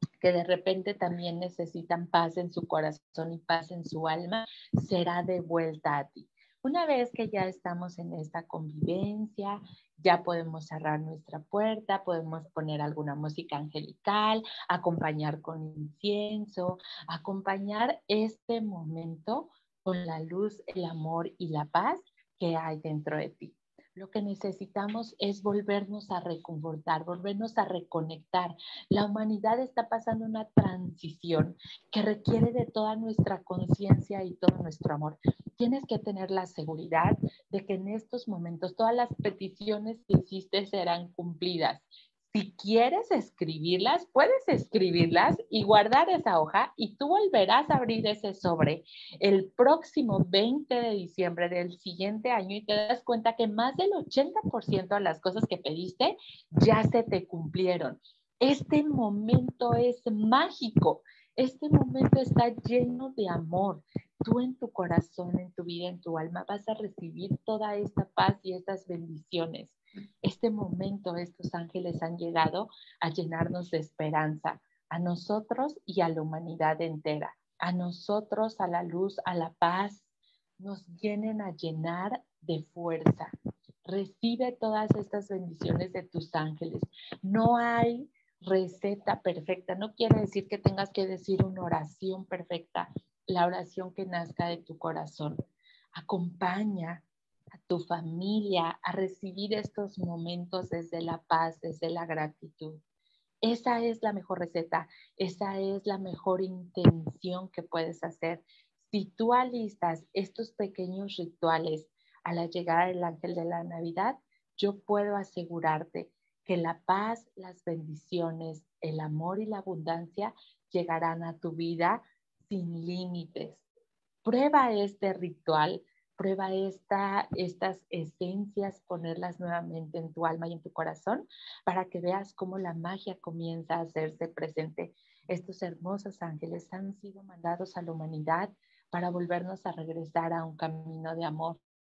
que de repente también necesitan paz en su corazón y paz en su alma, será de vuelta a ti. Una vez que ya estamos en esta convivencia, ya podemos cerrar nuestra puerta, podemos poner alguna música angelical, acompañar con incienso, acompañar este momento con la luz, el amor y la paz que hay dentro de ti. Lo que necesitamos es volvernos a reconfortar, volvernos a reconectar. La humanidad está pasando una transición que requiere de toda nuestra conciencia y todo nuestro amor. Tienes que tener la seguridad de que en estos momentos todas las peticiones que hiciste serán cumplidas si quieres escribirlas, puedes escribirlas y guardar esa hoja y tú volverás a abrir ese sobre el próximo 20 de diciembre del siguiente año y te das cuenta que más del 80% de las cosas que pediste ya se te cumplieron. Este momento es mágico. Este momento está lleno de amor. Tú en tu corazón, en tu vida, en tu alma vas a recibir toda esta paz y estas bendiciones este momento estos ángeles han llegado a llenarnos de esperanza, a nosotros y a la humanidad entera, a nosotros, a la luz, a la paz, nos vienen a llenar de fuerza. Recibe todas estas bendiciones de tus ángeles. No hay receta perfecta, no quiere decir que tengas que decir una oración perfecta, la oración que nazca de tu corazón. Acompaña, a tu familia a recibir estos momentos desde la paz, desde la gratitud. Esa es la mejor receta, esa es la mejor intención que puedes hacer. Si tú alistas estos pequeños rituales a la llegada del ángel de la Navidad, yo puedo asegurarte que la paz, las bendiciones, el amor y la abundancia llegarán a tu vida sin límites. Prueba este ritual, prueba esta, estas esencias, ponerlas nuevamente en tu alma y en tu corazón para que veas cómo la magia comienza a hacerse presente. Estos hermosos ángeles han sido mandados a la humanidad para volvernos a regresar a un camino de amor.